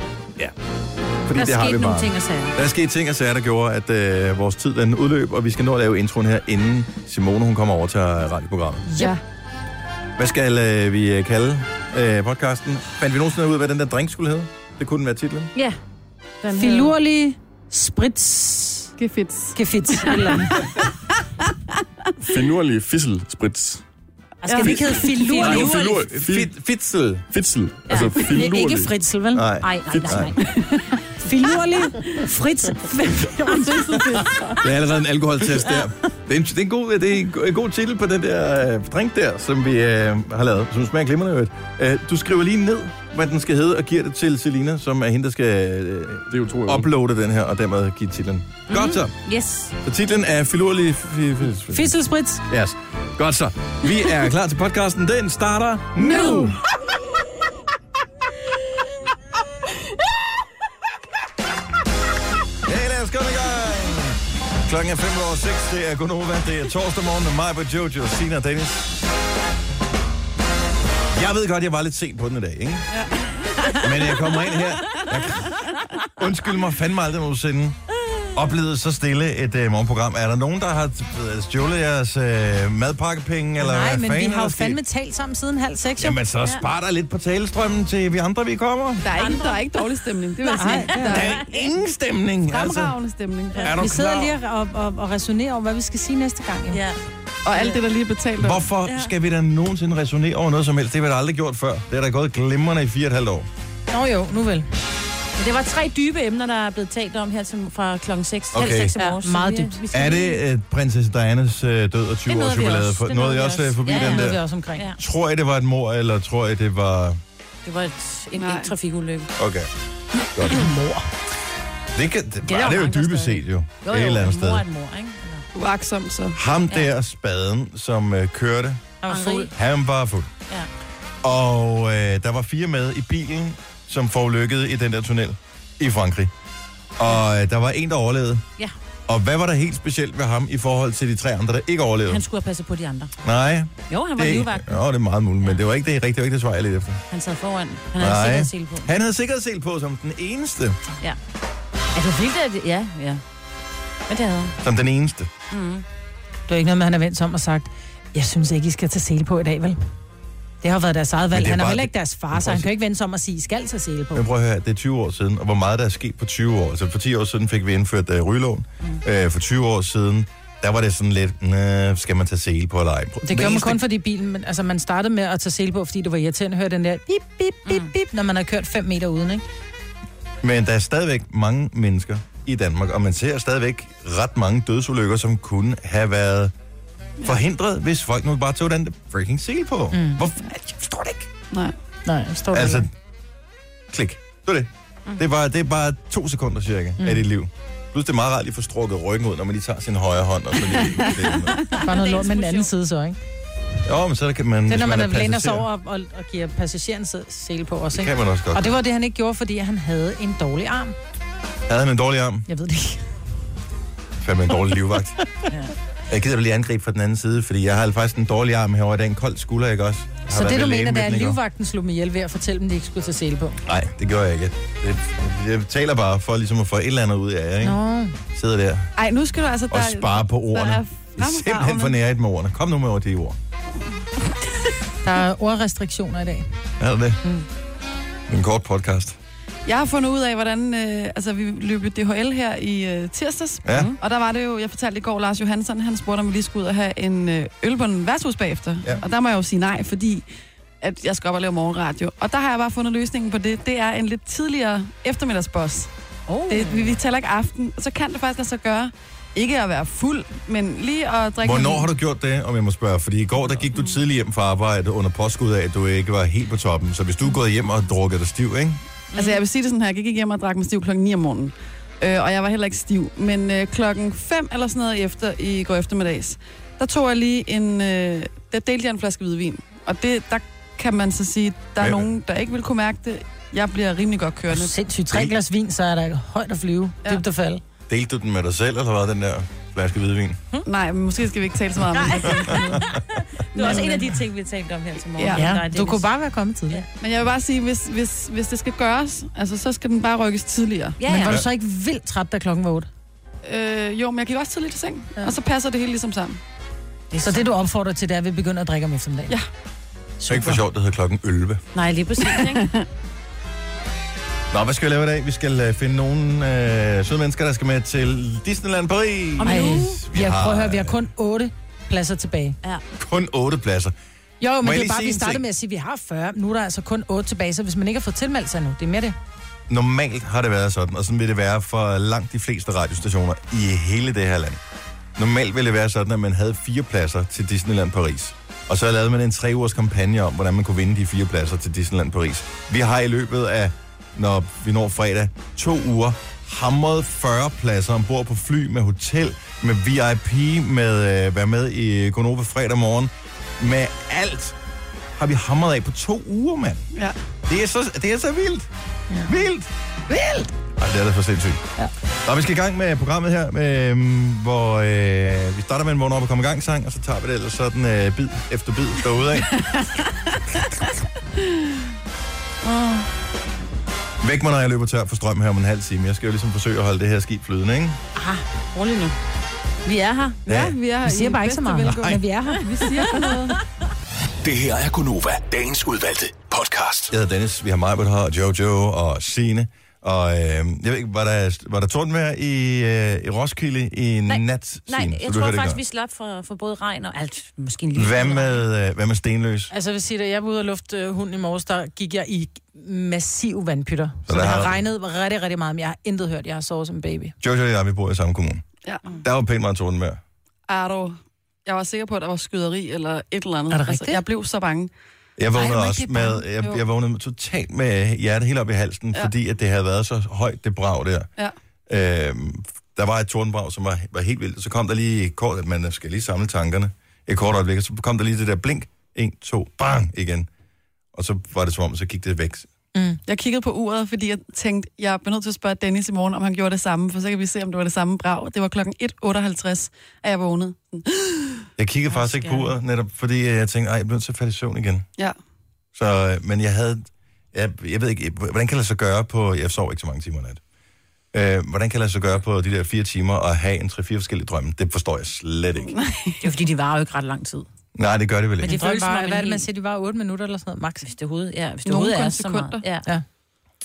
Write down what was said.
Ja, fordi Der det har skete vi nogle bare. ting og sager. Der er sket ting og sager, der gjorde, at øh, vores tid den udløb, og vi skal nå at lave introen her, inden Simone hun kommer over til øh, radioprogrammet. Ja. Hvad skal øh, vi øh, kalde øh, podcasten? Fandt vi nogensinde ud af, hvad den der drink skulle hedde? Det kunne den være titlen. Ja. Den Filurlig sprits hedder Gefits. gefits. Eller... andet. Finurlig fisselspritz. Altså, skal det ikke hedde filurlig? Nej, jo, filur- fi- Fit, fitzel. fitsel. Altså Ikke- finurlig. Ikke fritsel, vel? Nej. nej, nej. nej, nej. Filurlig frits. Det er allerede en alkoholtest der. Det er en, det er en, god, det er en, go- en god titel på den der øh, drink der, som vi øh, har lavet, som smager glimrende i øvrigt. Øh, du skriver lige ned, hvad den skal hedde, og giver det til Selina, som er hende, der skal øh, Det er jo to euro. uploade den her, og dermed give titlen. Mm-hmm. Godt så. Yes. Mhm. Så titlen er Filurlig... Fi, fi, fi, Fisselspritz. Yes. Godt så. Vi er klar til podcasten. Den starter nu. Hey, lad os komme i gang. Klokken er 5 over 6. Det er Gunova. Det er torsdag morgen med mig, på Jojo, Sina og Dennis. Jeg ved godt, jeg var lidt sent på den i dag, ikke? Ja. Men jeg kommer ind her. Jeg... Undskyld mig fandme aldrig nogensinde oplevet så stille et øh, morgenprogram. Er der nogen, der har øh, stjålet jeres øh, madpakkepenge? Eller Nej, hvad men vi fanden har er jo der sket? fandme talt sammen siden halv seks. jo. Jamen, så spar dig lidt på talestrømmen til vi andre, vi kommer. Der er, ikke, der er ikke dårlig stemning, det vil jeg sige. Der Der er er ingen stemning, altså. fremragende stemning. Er du Vi sidder klar? lige og, og, og resonerer over, hvad vi skal sige næste gang. Jo. Ja. Og alt det, der lige er betalt. om. Hvorfor skal vi da nogensinde resonere over noget som helst? Det har vi da aldrig gjort før. Det er da gået glimrende i fire og et halvt år. Nå jo, nu vel. Men det var tre dybe emner, der er blevet talt om her til, fra klokken 6. Okay. Halv 6 i Ja, morges. meget Så vi- dybt. vi skal Er lige- det øh, prinsesse Dianas øh, død og 20 nåede års vi jubilæet? også. For- Det Nåede I nåede vi også øh, også. forbi Ja, ja, den Det er vi der? også omkring. Ja. Tror I, det var et mor, eller tror I, det var... Det var et, en, Nej. en trafikulykke. Okay. Godt. mor. Det, kan, det, det, der var det jo mange, der dybest stadig- set jo. Jo, et jo, eller andet en mor sted. er en mor, ikke? Eller- Uagtsomt så. Ham der spaden, som øh, kørte, Han var fuld. han var fuld. Ja. Og øh, der var fire med i bilen, som forulykkede i den der tunnel i Frankrig. Og øh, der var en, der overlevede. Ja. Og hvad var der helt specielt ved ham i forhold til de tre andre, der ikke overlevede? Han skulle have passet på de andre. Nej, Jo, han var det, livvagt. jo, det er meget muligt, men det var ikke det rigtige, det, var ikke det svar, jeg lidt efter. Han sad foran. Han havde Nej. sikkerhedssele på. Han havde sikkerhedssel på som den eneste. Er det vildt, at det... Ja, ja. Men det havde han. Som den eneste. Mm. Det er ikke noget med, at han har vendt sig om og sagt, jeg synes ikke, I skal tage sele på i dag, vel? Det har været deres eget Men valg. det er Han er bare- heller ikke deres far, så han kan jo ikke vende sig om og sige, I skal tage sele på. Men prøv at høre, det er 20 år siden, og hvor meget der er sket på 20 år. Altså for 10 år siden fik vi indført uh, rygeloven. Mm. Uh, for 20 år siden, der var det sådan lidt, "Næh, skal man tage sele på eller ej? Prøv- Det Hver gør man eneste kun fordi bilen, men, altså man startede med at tage sele på, fordi det var irriterende at høre den der bip, bip, bip, Mm. bip, når man har kørt 5 meter uden, ikke? Men der er stadigvæk mange mennesker i Danmark, og man ser stadigvæk ret mange dødsulykker, som kunne have været forhindret, hvis folk nu bare tog den der freaking sele på. Mm. Hvorfor? Jeg forstår det ikke. Nej. Nej, jeg står altså, Altså, klik. Det er det. Mm. Det, er bare, det er bare to sekunder cirka mm. af dit liv. Plus det er meget rart lige at få strukket ryggen ud, når man lige tager sin højre hånd. Og så lige, bare noget det er lort med eksplosion. den anden side så, ikke? jo, men så kan Det man... er, Mm, hvis når man, man er læner sig passager, over og, og, og giver passageren sæd- sele på også, Det ikke? kan man også godt. Og det var det, han ikke gjorde, fordi han havde en dårlig arm. Havde han en dårlig arm? Jeg ved det ikke. Fandme en dårlig livvagt. Jeg gider vel lige angribe fra den anden side, fordi jeg har faktisk en dårlig arm herovre. Der er en kold skulder, ikke også? Jeg har Så været det, ved du lægen mener, det med er, at den i går. livvagten slog mig ihjel ved at fortælle dem, de ikke skulle tage sele på. Nej, det gjorde jeg ikke. Det, jeg taler bare for ligesom at få et eller andet ud af jer, ikke? Nå. Sidder der Ej, nu skal du altså... og sparer på ordene. der Det er er simpelthen fremragende. for nære et med ordene. Kom nu med over de ord. Der er ordrestriktioner i dag. Er det det? Mm. En kort podcast. Jeg har fundet ud af, hvordan... Øh, altså, vi løb jo DHL her i øh, tirsdags. Ja. Mhm. Og der var det jo, jeg fortalte i går, Lars Johansson, han spurgte, om vi lige skulle ud og have en øh, øl på en værtshus bagefter. Ja. Og der må jeg jo sige nej, fordi at jeg skal op og lave morgenradio. Og der har jeg bare fundet løsningen på det. Det er en lidt tidligere eftermiddagsboss. Oh. Det, vi, vi taler ikke aften. Så kan det faktisk altså gøre, ikke at være fuld, men lige at drikke... Hvornår har du gjort det, om jeg må spørge? Fordi i går, der gik du tidligt hjem fra arbejde under påskud af, at du ikke var helt på toppen. Så hvis du er gået hjem og drukket dig stiv, ikke? Altså, jeg vil sige det sådan her. Jeg gik ikke hjem og drak mig stiv klokken 9 om morgenen. Øh, og jeg var heller ikke stiv. Men øh, klokken 5 eller sådan noget efter, i går eftermiddags, der tog jeg lige en... Øh, der delte jeg en flaske hvidvin. Og det, der kan man så sige, der er Ja. nogen, der ikke vil kunne mærke det. Jeg bliver rimelig godt kørende. Sindssygt. Tre glas vin, så er der højt at flyve. Ja. Ja. Dybt at falde. Delte du den med dig selv, eller hvad, den der flaske hvidvin. Nej, men måske skal vi ikke tale så meget om det. øh, Det er også en af de ting, vi talte om her til morgen. Ja. Der er Ja, du Dennis. kunne bare være kommet tidligere. Men jeg vil bare sige, hvis, hvis, hvis det skal gøres, altså, så skal den bare rykkes tidligere. Ja, Men ja. var du så ikke vildt træt, da klokken var 8? Øh, jo, men jeg gik også tidligt til seng, Ja. ja. og så passer det hele ligesom sammen. Så det, du opfordrer til, det er, at vi begynder at drikke om eftermiddagen? Ja. Så ikke for sjovt, det hedder klokken 11. Nej, lige præcis, ikke? Nå, hvad skal vi lave i dag? Vi skal øh, finde nogle øh, søde mennesker, der skal med til Disneyland Paris. Om en Ej, uge. vi har, prøv at høre, vi har kun... kun 8 pladser tilbage. kun 8 pladser. Jo, men det jeg lige er bare, sige vi en startede ting? med at sige, at vi har 40. Nu er der altså kun 8 tilbage, så hvis man ikke har fået tilmeldt sig nu, det er mere det. Normalt har det været sådan, og sådan vil det være for langt de fleste radiostationer i hele det her land. Normalt ville det være sådan, at man havde fire pladser til Disneyland Paris. Og så lavede man en tre ugers kampagne om, hvordan man kunne vinde de fire pladser til Disneyland Paris. Vi har i løbet af, når vi når fredag, to uger hamret 40 pladser ombord på fly med hotel, med VIP, med øh, være med i Gonova fredag morgen. Med alt har vi hamret af på to uger, mand. Ja. Det er så, det er så vildt. Ja. Vildt. Vildt. Ej, det er da for sindssygt. Ja. Nå, vi skal i gang med programmet her, øh, hvor øh, vi starter med en vågn op og komme i gang sang, og så tager vi det ellers sådan øh, bid efter bid derude af. Væk mig, når jeg løber tør for strøm her om en halv time. Jeg skal jo ligesom forsøge at holde det her skib flydende, ikke? Rolig nu. Vi er her. Ja, vi er Vi siger i bare ikke så bedste meget, velgående. men vi er her. Vi siger ikke noget. Det her er Gunova, dagens udvalgte podcast. Jeg hedder Dennis, vi har Majbert her, og Jojo og Sine. Og øh, jeg ved ikke, var der, var der tordenvejr i, øh, i Roskilde i Nej. nat, Signe? Nej, Så jeg du tror hørte ikke faktisk, noget. vi slap for, for både regn og alt. Måske en lille Hvad med, øh, hvad med Stenløs? Altså, jeg vil sige, da jeg var ude og lufte øh, hunden i morges, der gik jeg i massiv vandpytter. Så, der det har har- regnet rigtig, rigtig meget, men jeg har intet hørt. Jeg har sovet som en baby. Jojo og jeg, vi bor i samme kommune. Mm. Ja. Der var pænt meget tordenvejr. Ardo, jeg var sikker på, at der var skyderi eller et eller andet. Er det Altså, rigtigt? jeg blev så bange. Jeg Ej, vågnede hvor er også det med, bange. jeg, Jo. jeg vågnede totalt med hjertet helt op i halsen, ja. Ja. fordi at det havde været så højt det brag der. Ja. Øhm, der var et tordenbrag, som var, var helt vildt. Så kom der lige et kort, at man skal lige samle tankerne. Et kort øjeblik, og så kom der lige det der blink. En, to, bang igen. Og så var det som om, så gik det væk. Mm. Jeg kiggede på uret, fordi jeg tænkte, jeg bliver nødt til at spørge Dennis i morgen, om han gjorde det samme, for så kan vi se, om det var det samme brag. Det var klokken 1.58, at jeg vågnede. Jeg kiggede faktisk ikke på skærm. uret, netop fordi øh, jeg tænkte, ej, jeg bliver nødt til at falde i søvn igen. Ja. Så, øh, men jeg havde... Jeg, jeg ved ikke, hvordan kan det så gøre på... Jeg sov ikke så mange timer i nat. Øh, hvordan kan det så gøre på de der fire timer at have en tre fire forskellige drømme? Det forstår jeg slet ikke. Nej, Det er jo fordi, de varer jo ikke ret lang tid. det gør det vel Men ikke. det Drøm føles som bare- om en Hvad er det, hel- man siger, de var 8 minutter eller sådan noget, max? Hvis det hovedet, ja, hvis det Nogle hovedet er kun så meget. sekunder. Ja. Ja.